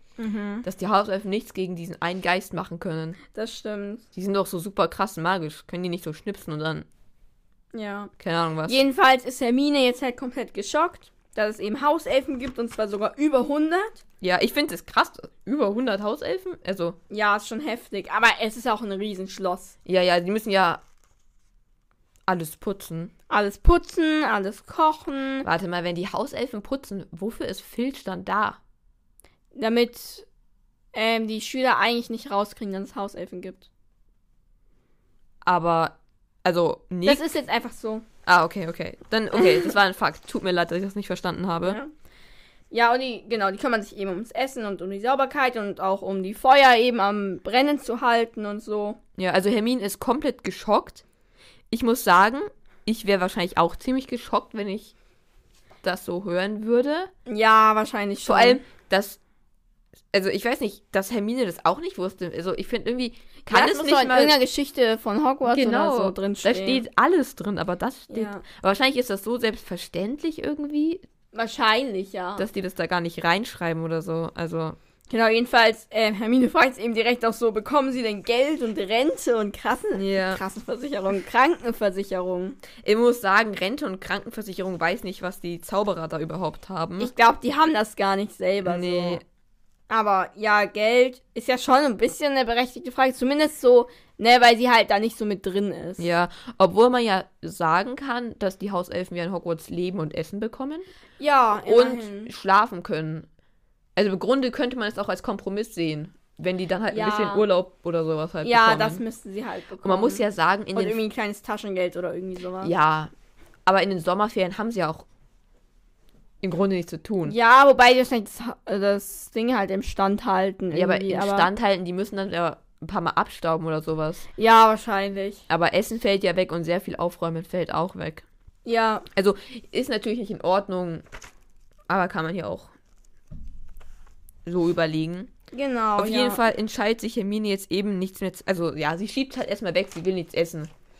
Dass die Hauselfen nichts gegen diesen einen Geist machen können. Das stimmt. Die sind doch so super krass magisch. Können die nicht so schnipsen und dann, Ja. keine Ahnung was. Jedenfalls ist Hermine jetzt halt komplett geschockt, dass es eben Hauselfen gibt und zwar sogar über 100. Ja, ich finde es krass. Über 100 Hauselfen? Also, Ja, ist schon heftig, aber es ist auch ein Riesenschloss. ja, ja, die müssen ja alles putzen. Alles putzen, alles kochen, Warte mal, wenn die Hauselfen putzen, wofür ist Filch dann da? damit ähm, die Schüler eigentlich nicht rauskriegen, dass es Hauselfen gibt. Aber, also, Das nicht. ist jetzt einfach so. Ah, okay, okay. Dann, okay, das war ein Fakt. Tut mir leid, dass ich das nicht verstanden habe. Ja. Ja, und die, genau, die kümmern sich eben ums Essen und um die Sauberkeit und auch um die Feuer eben am Brennen zu halten und so. Ja, also Hermine ist komplett geschockt. Ich muss sagen, ich wäre wahrscheinlich auch ziemlich geschockt, wenn ich das so hören würde. Ja, wahrscheinlich schon. Vor allem, dass. Also, ich weiß nicht, dass Hermine das auch nicht wusste. Also, ich finde irgendwie, kann kann ja, das es muss nicht doch in mal. irgendeiner Geschichte von Hogwarts Genau, oder so drin da steht alles drin, aber das steht. Ja. Aber wahrscheinlich ist das so selbstverständlich irgendwie, Wahrscheinlich, ja. dass die das da gar nicht reinschreiben oder so. Also, genau, jedenfalls, ähm, Hermine fragt es eben direkt auch so, bekommen sie denn Geld und Rente und krassen, Ja. Kassenversicherung, Krankenversicherung? ich muss sagen, Rente und Krankenversicherung weiß nicht, was die Zauberer da überhaupt haben. Ich glaube, die haben das gar nicht selber Hm? Nee. so. Aber ja, Geld ist ja schon ein bisschen eine berechtigte Frage. Zumindest so, ne, weil sie halt da nicht so mit drin ist. ja, obwohl man ja sagen kann, dass die Hauselfen ja in Hogwarts leben und Essen bekommen Ja, immerhin. und schlafen können. Also im Grunde könnte man es auch als Kompromiss sehen, wenn die dann halt Ja. ein bisschen Urlaub oder sowas halt ja, bekommen. das müssten sie halt bekommen. und man muss ja sagen, in Und den irgendwie ein kleines Taschengeld oder irgendwie sowas. ja, aber in den Sommerferien haben sie ja auch im Grunde nichts zu tun. Ja, wobei die wahrscheinlich das, Ha- das Ding halt im Stand halten. Ja, aber irgendwie, instand halten, die müssen dann ja ein paar Mal abstauben oder sowas. Ja, wahrscheinlich. Aber Essen fällt ja weg und sehr viel Aufräumen fällt auch weg. Ja, Also ist natürlich nicht in Ordnung, aber kann man ja auch so überlegen. genau. Auf ja. jeden Fall entscheidet sich Hermine jetzt eben nichts mehr. zu- Also ja, sie schiebt halt erstmal weg, sie will nichts essen.